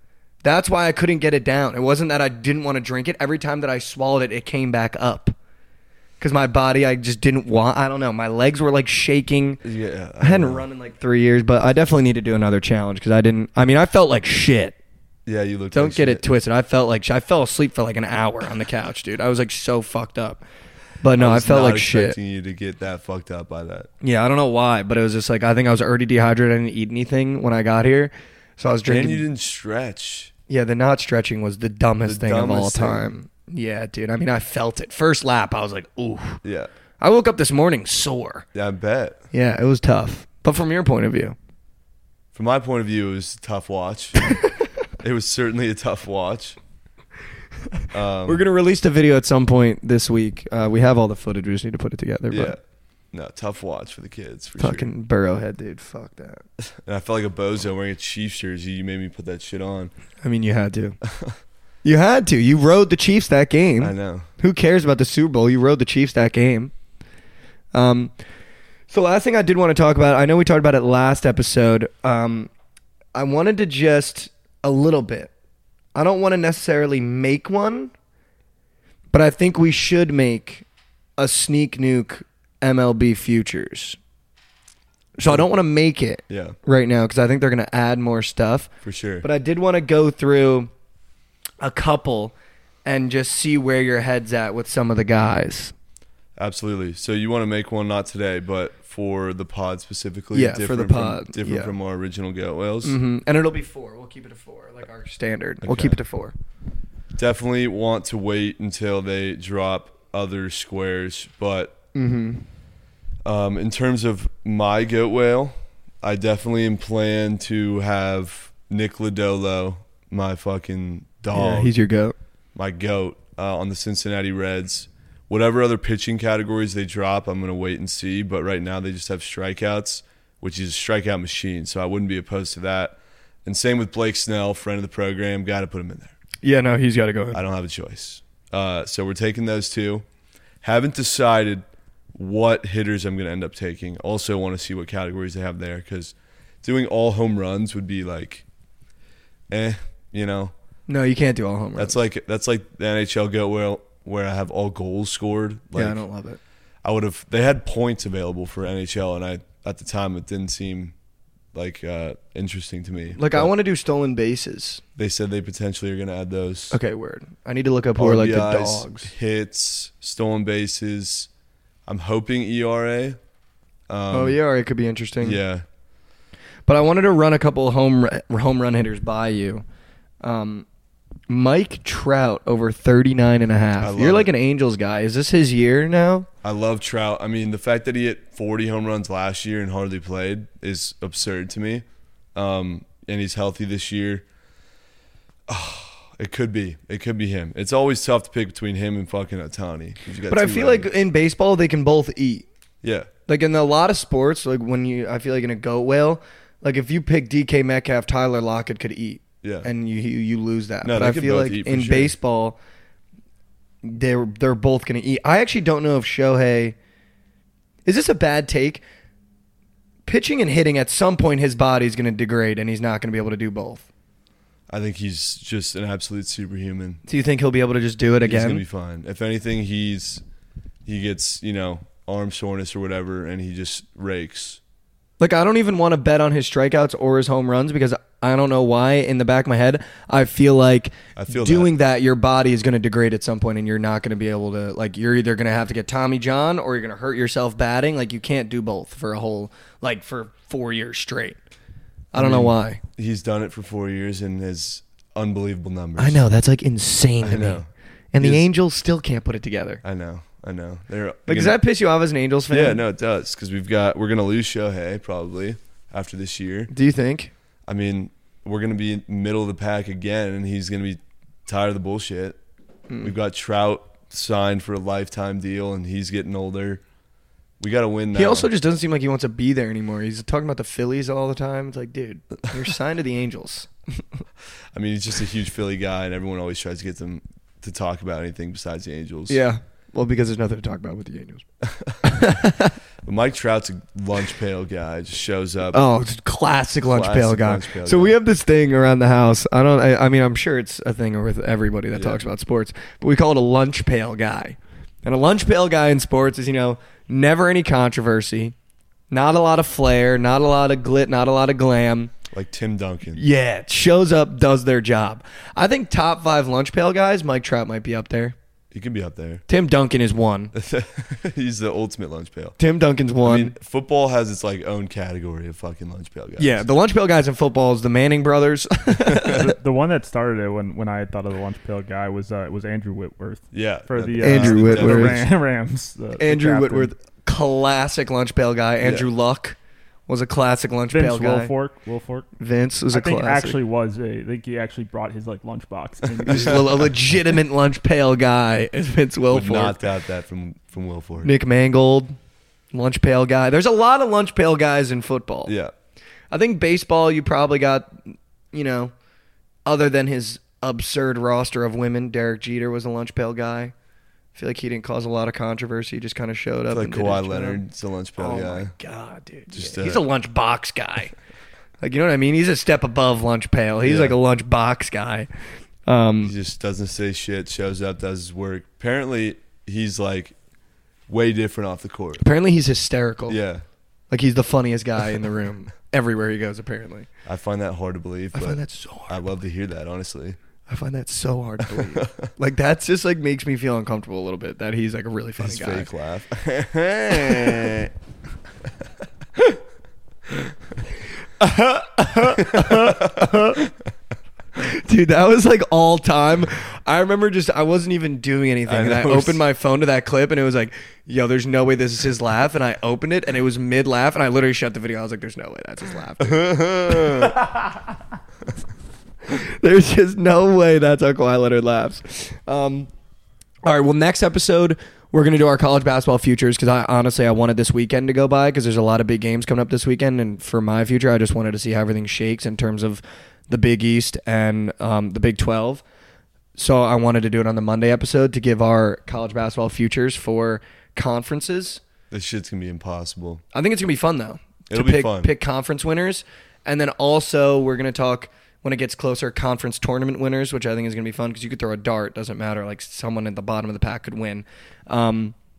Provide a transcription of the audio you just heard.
That's why I couldn't get it down. It wasn't that I didn't want to drink it. Every time that I swallowed it, it came back up. Because my body, I just didn't want. I don't know. My legs were like shaking. yeah, I hadn't run in like three years, but I definitely need to do another challenge because I didn't. I mean, I felt like shit. Yeah, you look. Don't like get shit. it twisted. I felt like sh- I fell asleep for like an hour on the couch, dude. I was like so fucked up. But no, I, was felt not like shit. expecting you to get that fucked up by that. Yeah, I don't know why, but it was just like I think I was already dehydrated. I didn't eat anything when I got here, so I was drinking. And you didn't stretch. Yeah, the not stretching was the dumbest The thing of all dumbest thing. time. Yeah, dude. I mean, I felt it. First lap, I was like, ooh. Yeah, I woke up this morning sore. yeah, I bet. Yeah, it was tough. But from your point of view, From my point of view, it was a tough watch. it was certainly a tough watch. Um, we're going to release the video at some point this week. Uh, we have all the footage. We just need to put it together. yeah, But no, tough watch for the kids for fucking Burrowhead, dude. Fuck that. sure. And I felt like a bozo wearing a Chiefs jersey. You made me put that shit on. I mean, you had to. you had to. You rode the Chiefs that game. I know. Who cares about the Super Bowl? You rode the Chiefs that game. Um, so last thing I did want to talk about, I know we talked about it last episode. Um, I wanted to just a little bit. I don't want to necessarily make one, but I think we should make a sneak nuke MLB futures. So I don't want to make it Yeah, right now because I think they're going to add more stuff. for sure. But I did want to go through a couple and just see where your head's at with some of the guys. Absolutely. So you want to make one not today, but for the pod specifically. Yeah, for the different from- pod, different yeah. from our original Get Whales. hmm And it'll be four. We'll keep it to four, like our standard. We'll Okay. keep it to four. Definitely want to wait until they drop other squares, but Mm-hmm. Um, in terms of my goat whale, I definitely am plan to have Nick Lodolo, my fucking dog, your goat. my goat uh, on the Cincinnati Reds. Whatever other pitching categories they drop, I'm gonna wait and see. But right now they just have strikeouts, which is a strikeout machine. So I wouldn't be opposed to that. And same with Blake Snell, friend of the program. Got to put him in there. Yeah, no, he's got to go. I don't have a choice. Uh, so we're taking those two. Haven't decided what hitters I'm going to end up taking. Also, want to see what categories they have there because doing all home runs would be like, eh, you know. No, you can't do all home runs. That's like that's like the NHL go where where I have all goals scored. Like yeah, I don't love it. I would have. They had points available for NHL, and I at the time it didn't seem like uh, interesting to me. Like, I But want to do stolen bases. They said they potentially are going to add those. Okay, word. I need to look up where like the RBIs, dogs. hits, stolen bases. I'm hoping ERA. Um, oh yeah, or it could be interesting. yeah. But I wanted to run a couple of home ru- home run hitters by you. Um, Mike Trout over 39 and a I half. love You're like it. an Angels guy. Is this his year now? I love Trout. I mean, the fact that he hit 40 home runs last year and hardly played is absurd to me. Um, and he's healthy this year. Oh, it could be. It could be him. It's always tough to pick between him and fucking Otani. But I feel like in baseball they can both eat. yeah, Like in a lot of sports, like when you I feel like in a goat whale, like if you pick DK Metcalf, Tyler Lockett could eat yeah. and you you, you lose that. No, but they I could feel both like eat for in sure. baseball they're they're both gonna eat. I actually don't know if Shohei is this a bad take. Pitching and hitting at some point his body's gonna degrade and he's not gonna be able to do both. I think he's just an absolute superhuman. Do you think he'll be able to just do it He's again? gonna be fine. If anything, he's he gets you know arm soreness or whatever, and he just rakes. Like I don't even want to bet on his strikeouts or his home runs because I don't know why. In the back of my head, I feel like I feel doing that. your body is going to degrade at some point, and you're not going to be able to. Like you're either going to have to get Tommy John or you're going to hurt yourself batting. Like you can't do both for a whole like for four years straight. I don't know why. He's done it for four years and has unbelievable numbers. I know that's like insane to I know. me. And the Is- Angels still can't put it together. I know. I know. They're Like, does that piss you off as an Angels fan? Yeah, no, it does because we've got we're gonna lose Shohei probably after this year. Do you think? I mean, we're gonna be middle of the pack again, and he's gonna be tired of the bullshit. Hmm. We've got Trout signed for a lifetime deal, and he's getting older. We gotta win. Now. He also just doesn't seem like he wants to be there anymore. He's talking about the Phillies all the time. It's like, dude, you're signed to the Angels. I mean, he's just a huge Philly guy, and everyone always tries to get them to talk about anything besides the Angels. Yeah. Well, because there's nothing to talk about with the Angels. But Mike Trout's a lunch pail guy. Just shows up. Oh, it's classic lunch Classic pail guy. lunch pail so we guy. have this thing around the house. I don't. I, I mean, I'm sure it's a thing with everybody that Yeah. talks about sports, but we call it a lunch pail guy. And a lunch pail guy in sports is, you know, never any controversy, not a lot of flair, not a lot of glit, not a lot of glam. Like Tim Duncan. Yeah, shows up, does their job. I think top five lunch pail guys. Mike Trout might be up there. He can be up there. Tim Duncan is one. he's the ultimate lunch pail. Tim Duncan's I one. mean, football has its like own category of fucking lunch pail guys. yeah, the lunch pail guys in football is the Manning brothers. the, the one that started it when, when I thought of the lunch pail guy was uh, was Andrew Whitworth yeah. for that- the uh, Andrew the Whitworth. Ram- Rams. uh, the- the Andrew captain. Whitworth, classic lunch pail guy. Andrew Luck was a classic lunch pail Vince guy. Wilfork. Wilfork. Vince was I a think classic. actually was a. I think he actually brought his like lunchbox. in. He's a legitimate lunch pail guy is Vince Would not Wilfork. doubt that from from Will Ford. Nick Mangold, lunch pail guy. There's a lot of lunch pail guys in football. Yeah. I think baseball, you probably got, you know, other than his absurd roster of women, Derek Jeter was a lunch pail guy. I feel like he didn't cause a lot of controversy. He just kind of showed up. I feel like and did his Kawhi job. Leonard's a lunch pail Oh guy. my god, dude! Just, Yeah. uh, he's a lunch box guy. like you know what I mean? He's a step above lunch pail. He's Yeah. like a lunch box guy. Um, He just doesn't say shit, shows up, does his work. Apparently he's like way different off the court. apparently, he's hysterical. Yeah. like he's the funniest guy in the room everywhere he goes. Apparently, I find that hard to believe, I but find that so hard. I love to hear that, honestly. I find that so hard to believe. like that's just like makes me feel uncomfortable a little bit that he's like a really funny His guy. fake laugh. I Dude, that was like all time. I remember just I wasn't even doing anything. I and I know. opened my phone to that clip and it was like, yo, there's no way this is his laugh. And I opened it and it was mid laugh and I literally shut the video. I was like, there's no way that's his laugh. There's just no way that's how Kawhi Leonard laughs. Um, all right, well, next episode we're gonna do our college basketball futures because I honestly I wanted this weekend to go by because there's a lot of big games coming up this weekend, and for my future I just wanted to see how everything shakes in terms of the Big East and um, the Big Twelve. So I wanted to do it on the Monday episode to give our college basketball futures for conferences. this shit's gonna be impossible. I think it's gonna be fun though. It'll to be pick, fun. Pick conference winners, and then also we're gonna talk when it gets closer conference tournament winners, which I think is gonna be fun because you could throw a dart. Doesn't matter. Like someone at the bottom of the pack could win. Um,